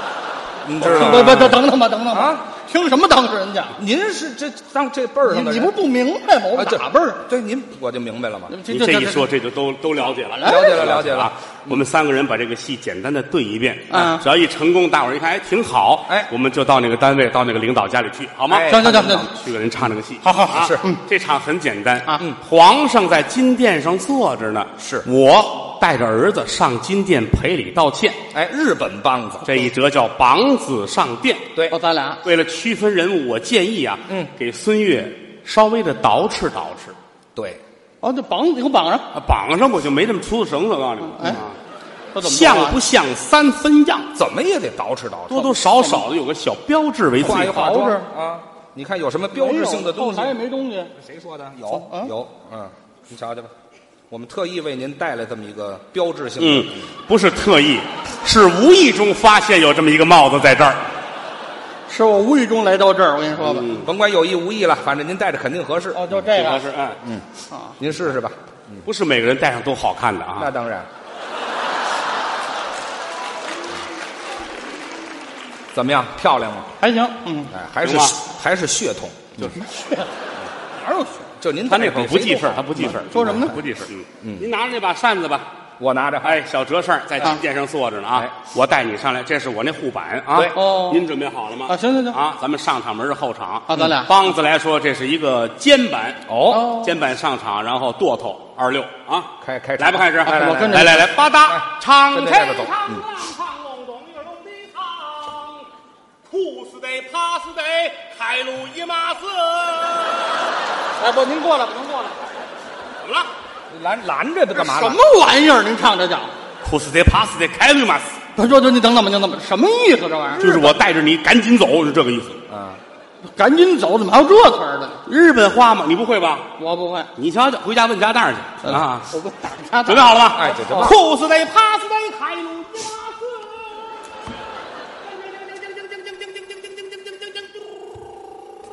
你知啊道不不吗？等等等吧，等等吧啊！听什么当事人讲？您是这当这辈儿你上的你人不不明白吗？我啊，这打辈儿，对您我就明白了嘛。这您这一说，这就都都了解了，了解了了哎解了啊。我们三个人把这个戏简单的炖一遍，啊嗯只要一成功，大伙儿一看，哎，挺好，哎我们就到那个单位，到那个领导家里去，好吗？啊哎行行行行，去给人唱这个戏，好好好啊是嗯这场很简单啊嗯，皇上在金殿上坐着呢，是我带着儿子上金殿赔礼道歉，哎，日本梆子，这一折叫绑子上殿。对哦，咱俩为了区分人物，我建议啊，嗯给孙越稍微的捯饬捯饬。对，哦，这绑给我绑上，啊，绑上我就没这么粗的绳子，我告诉你们，哎啊这怎么像弄啊不像三分样，怎么也得捯饬捯饬，多多少少的有个小标志为最化一化好。妆捯啊。你看有什么标志性的东西后？台也没东西。谁说的？有啊有，嗯，你瞧瞧吧，我们特意为您带来这么一个标志性嗯的，不是特意，是无意中发现有这么一个帽子在这儿。是我无意中来到这儿，我跟你说吧。嗯甭管有意无意了，反正您带着肯定合适。哦，就这合个，适，哎，您试试吧。不是每个人戴上都好看的那嗯啊。当然。怎么样？漂亮吗？还行，嗯，哎，还是行吧还是血统，血哪有血？就您他带那着会儿不谁记都事儿好他不记事儿说什么呢不记事儿嗯，您拿着这把扇子吧。我拿着，哎，哎，小折扇儿在金殿上坐着呢哎啊！我带你上来，这是我那护板啊。对哦您准备好了吗？啊行行行啊，咱们上场门是后场嗯啊咱俩梆子来说，这是一个肩板哦，肩膀上场，然后剁头二六啊，开开场来吧，开始，啊来我来跟着哎来来来，吧嗒，唱跟着开这个走唱嗯浪唱隆咚一隆的唱，哭死得趴死得，海路一马死，哎，不，您过来吧，您过来。怎么了？拦拦着他干嘛呢？什么玩意儿？您唱这叫？哭死得趴死得，海路一马死，他说：“就你等等吧，你等等吧，什么意思？这玩意就是我带着你赶紧走，是这个意思。儿，啊，赶紧走，怎么还有这词儿呢？日本话嘛，你不会吧？我不会你瞧瞧，回家问家蛋儿去嗯啊！我不打他。准备好了吗？哎对准备好哭死得趴死得，海路一马死。